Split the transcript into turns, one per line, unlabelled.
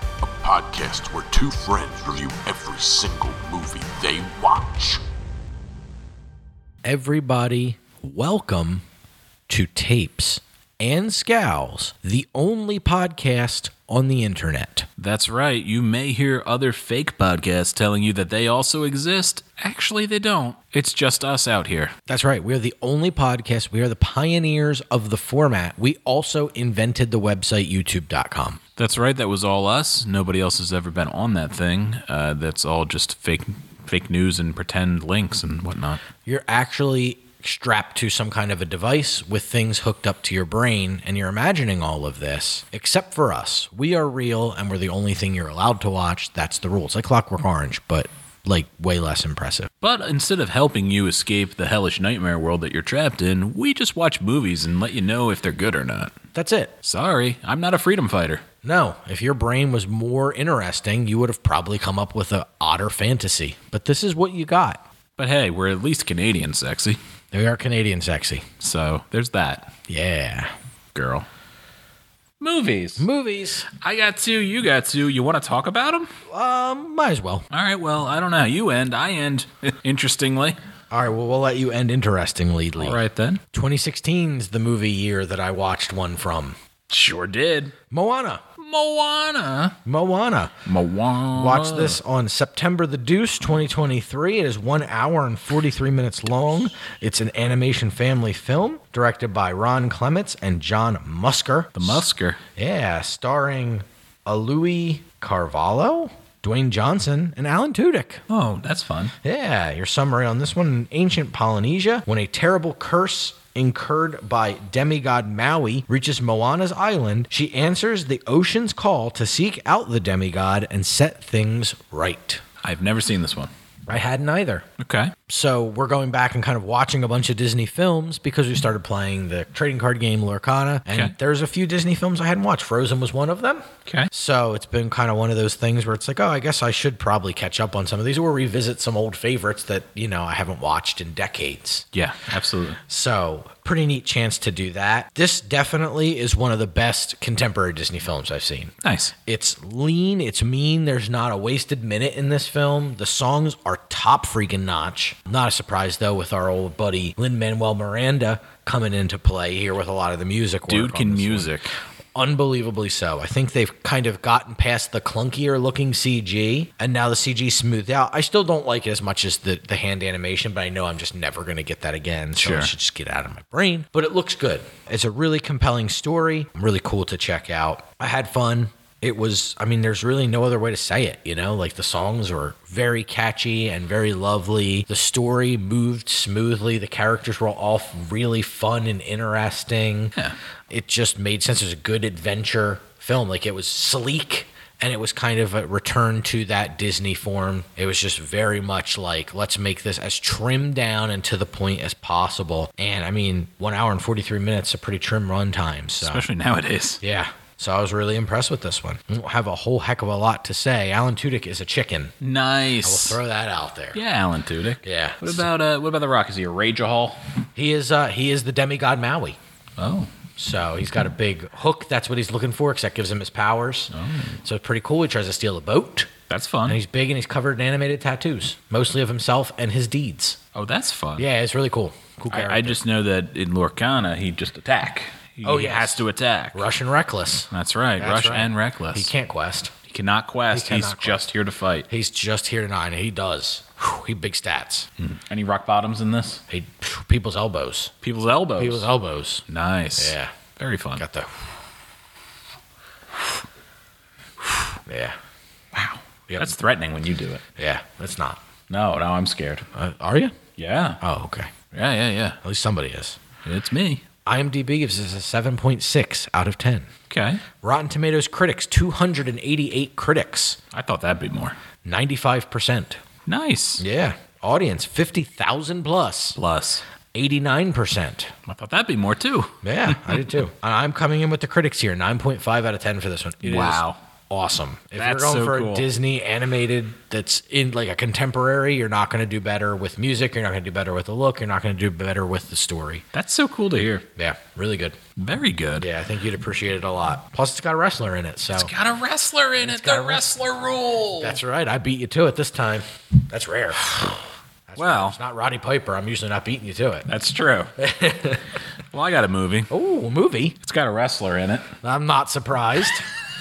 A podcast where two friends review every single movie they watch.
Everybody, welcome to Tapes and Scows, the only podcast on the internet.
That's right. You may hear other fake podcasts telling you that they also exist. Actually, they don't. It's just us out here.
That's right. We are the only podcast. We are the pioneers of the format. We also invented the website youtube.com.
That's right. That was all us. Nobody else has ever been on that thing. Uh, that's all just fake, fake news and pretend links and whatnot.
You're actually strapped to some kind of a device with things hooked up to your brain and you're imagining all of this except for us we are real and we're the only thing you're allowed to watch that's the rules like clockwork orange but like way less impressive
But instead of helping you escape the hellish nightmare world that you're trapped in, we just watch movies and let you know if they're good or not.
that's it
Sorry, I'm not a freedom fighter.
no if your brain was more interesting you would have probably come up with a odder fantasy but this is what you got
But hey, we're at least Canadian sexy.
they are canadian sexy
So there's that,
yeah
girl. Movies.
movies
I got two, you got two. You want to talk about them?
um might as well
All right, well, I don't know. You end, I end, interestingly.
all right well we'll let you end interestingly Lee.
All right, then.
2016's the movie year that i watched one from
Sure did.
moana
Moana.
Moana.
Moana.
Watch this on September the Deuce 2023. It is one hour and 43 minutes long. It's an animation family film directed by Ron Clements and John Musker.
The Musker.
Yeah, starring Aloui Carvalho, Dwayne Johnson, and Alan Tudyk.
Oh, that's fun.
Yeah, your summary on this one in ancient Polynesia, when a terrible curse incurred by demigod Maui reaches Moana's island, she answers the ocean's call to seek out the demigod and set things right.
I've never seen this one.
I hadn't either.
Okay.
So we're going back and kind of watching a bunch of Disney films because we started playing the trading card game Lurkana. And
Okay.
there's a few Disney films I hadn't watched. Frozen was one of them.
Okay.
So it's been kind of one of those things where it's like, oh, I guess I should probably catch up on some of these or revisit some old favorites that, you know, I haven't watched in decades.
Yeah, absolutely.
So, pretty neat chance to do that. This definitely is one of the best contemporary Disney films I've seen.
Nice.
It's lean, it's mean, there's not a wasted minute in this film. The songs are top freaking notch. Not a surprise though with our old buddy Lin Manuel Miranda coming into play here with a lot of the music. work
Dude
on
can
this one
music.
unbelievably so. I think they've kind of gotten past the clunkier looking CG, and now the CG smoothed out. I still don't like it as much as the, the hand animation, but I know I'm just never going to get that again. So I
Sure.
should just get out of my brain. But it looks good. It's a really compelling story, really cool to check out. I had fun. It was, I mean, there's really no other way to say it, you know? Like the songs were very catchy and very lovely. The story moved smoothly. The characters were all really fun and interesting
Yeah.
it just made sense. It was a good adventure film. Like it was sleek and it was kind of a return to that Disney form. It was just very much like, let's make this as trimmed down and to the point as possible. And I mean, one hour and 43 minutes, a pretty trim runtime. So,
Especially nowadays.
yeah. So I was really impressed with this one. I don't have a whole heck of a lot to say. Alan Tudyk is a chicken.
Nice.
We'll throw that out there.
yeah, Alan Tudyk.
Yeah.
What about uh, what about the Rock? Is he a Rage Hall?
He is uh, he is the demigod Maui.
Oh,
So he's got a big hook. That's what he's looking for because that gives him his powers.
Oh.
So it's pretty cool. He tries to steal a boat.
that's fun.
And he's big and he's covered in animated tattoos, mostly of himself and his deeds.
oh, that's fun.
Yeah, it's really cool. Cool character.
I, I just know that in Lorcana, he just attack. He,
Oh,
he
yes.
has to attack.
Rush and reckless.
That's right.
That's
Rush
right.
and reckless.
He can't quest.
He cannot quest.
He
He's
cannot
just here to fight.
He's just here tonight, and he does. Whew, he big stats.
Any rock bottoms in this?
He phew, people's elbows.
People's elbows.
People's elbows.
nice.
Yeah.
Very fun.
Got the. Yeah,
wow.
Yep.
That's threatening when you do it.
yeah. That's not.
No, no, I'm scared.
Uh, are you?
Yeah.
Oh, okay.
Yeah, yeah, yeah.
At least somebody is.
It's me.
IMDb gives us a 7.6 out of 10.
Okay.
Rotten Tomatoes critics, 288 critics,
I thought that'd be more.
95%.
Nice.
Yeah. Audience, 50,000 plus,
Plus.
89%.
I thought that'd be more too.
Yeah, I did too. And I'm coming in with the critics here, 9.5 out of 10 for this one. It is
Wow.
awesome. If
That's
you're going
so
for
cool.
a Disney animated that's in like a contemporary, you're not going to do better with music. You're not going to do better with the look. You're not going to do better with the story.
That's so cool to hear.
Yeah, really good.
Very good.
Yeah, I think you'd appreciate it a lot. Plus, it's got a wrestler in it. So
Got a wrestler in it. The wrestler rule.
that's right. I beat you to it this time. That's rare. That's
Well.
rare. it's not Roddy Piper. I'm usually not beating you to it.
That's true. well, I got a movie.
Oh, movie.
It's got a wrestler in it.
I'm not surprised.